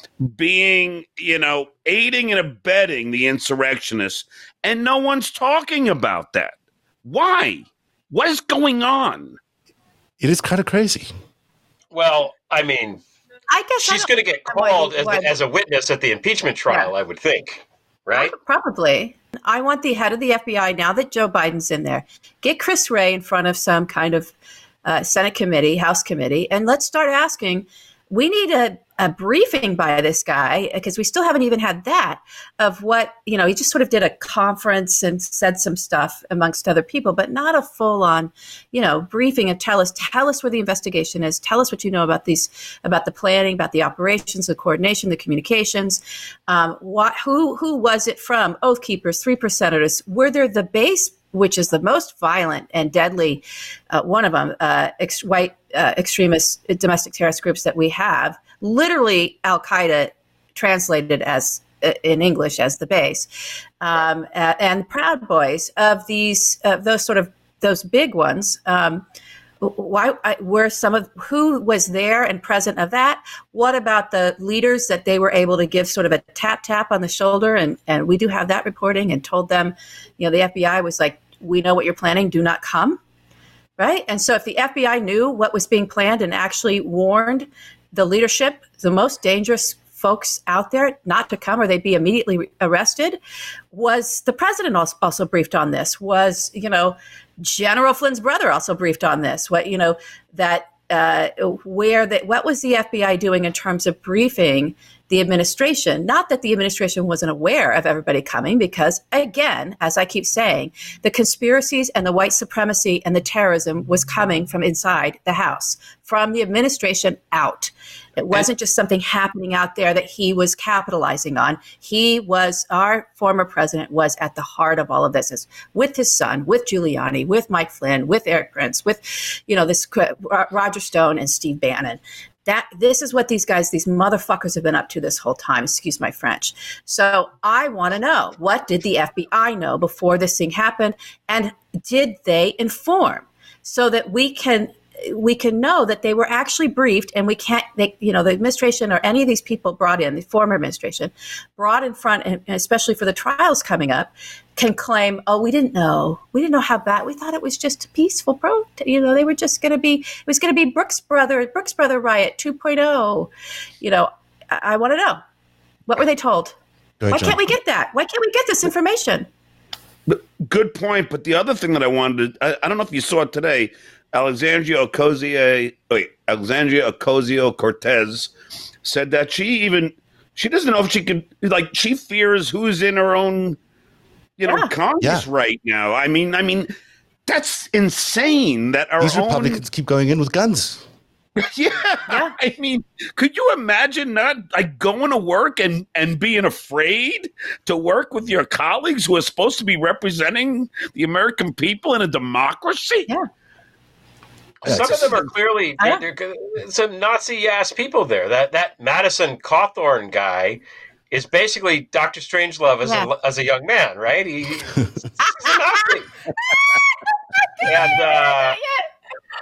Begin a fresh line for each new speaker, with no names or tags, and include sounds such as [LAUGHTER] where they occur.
being, you know, aiding and abetting the insurrectionists, and no one's talking about that. Why? What is going on?
It is kind of crazy.
well, I mean,
I guess
she's going to get
understand why he-
called as, as a witness at the impeachment trial, I would think. Right?
Probably. I want the head of the FBI, now that Joe Biden's in there, get Chris Wray in front of some kind of uh, Senate committee, House committee, and let's start asking. We need a, a briefing by this guy because we still haven't even had that of what you know he just sort of did a conference and said some stuff amongst other people but not a full on you know briefing and tell us tell us where the investigation is tell us what you know about these about the planning about the operations the coordination the communications um, what who who was it from? Oath keepers three percenters were there the base which is the most violent and deadly uh, one of them uh, ex- white uh, extremist domestic terrorist groups that we have literally Al Qaeda translated as uh, in English as the base, um, and Proud Boys of these those sort of those big ones. Um, why were some of who was there and present of that? What about the leaders that they were able to give sort of a tap tap on the shoulder? And and we do have that reporting and told them, you know, the FBI was like, we know what you're planning, do not come. Right. And so if the FBI knew what was being planned and actually warned the leadership, the most dangerous folks out there not to come or they'd be immediately arrested was the president also, briefed on this was you know general flynn's brother also briefed on this what you know that uh, where that what was the fbi doing in terms of briefing the administration. Not that the administration wasn't aware of everybody coming, because again, as I keep saying, the conspiracies and the white supremacy and the terrorism was coming from inside the House, from the administration out. It wasn't just something happening out there that he was capitalizing on. He was, our former president was at the heart of all of this, with his son, with Giuliani, with Mike Flynn, with Erik Prince, with, you know, this uh, Roger Stone and Steve Bannon. That this is what these guys these motherfuckers have been up to this whole time. Excuse my french. So i want to know what did the fbi know before this thing happened? And did they inform so that we can we can know that they were actually briefed and we can't they you know the administration or any of these people brought in the former administration brought in front and especially for the trials coming up can claim oh we didn't know. We didn't know how bad we thought it was just a peaceful protest you know they were just going to be it was going to be brooks brother brooks brother riot 2.0 you know i, I want to know. What were they told? Ahead, why can't we get that? Why can't we get this information?
Good point. But the other thing that I wanted, I, I, don't know if you saw it today. Alexandria Ocasio, wait, Alexandria Ocasio Cortez said that she even she doesn't know if she can like she fears who's in her own you know yeah. Congress yeah. right now. I mean, I mean that's insane that our
these own, Republicans keep going in with guns. [LAUGHS]
Yeah. yeah. I mean, could you imagine not like going to work and and being afraid to work with your colleagues who are supposed to be representing the American people in a democracy?
Yeah.
Yeah, some of them are clearly they're, they're, some Nazi ass people there. That that Madison Cawthorn guy is basically Doctor Strangelove as yeah. a as a young man, right? He, he's a Nazi. [LAUGHS] and uh,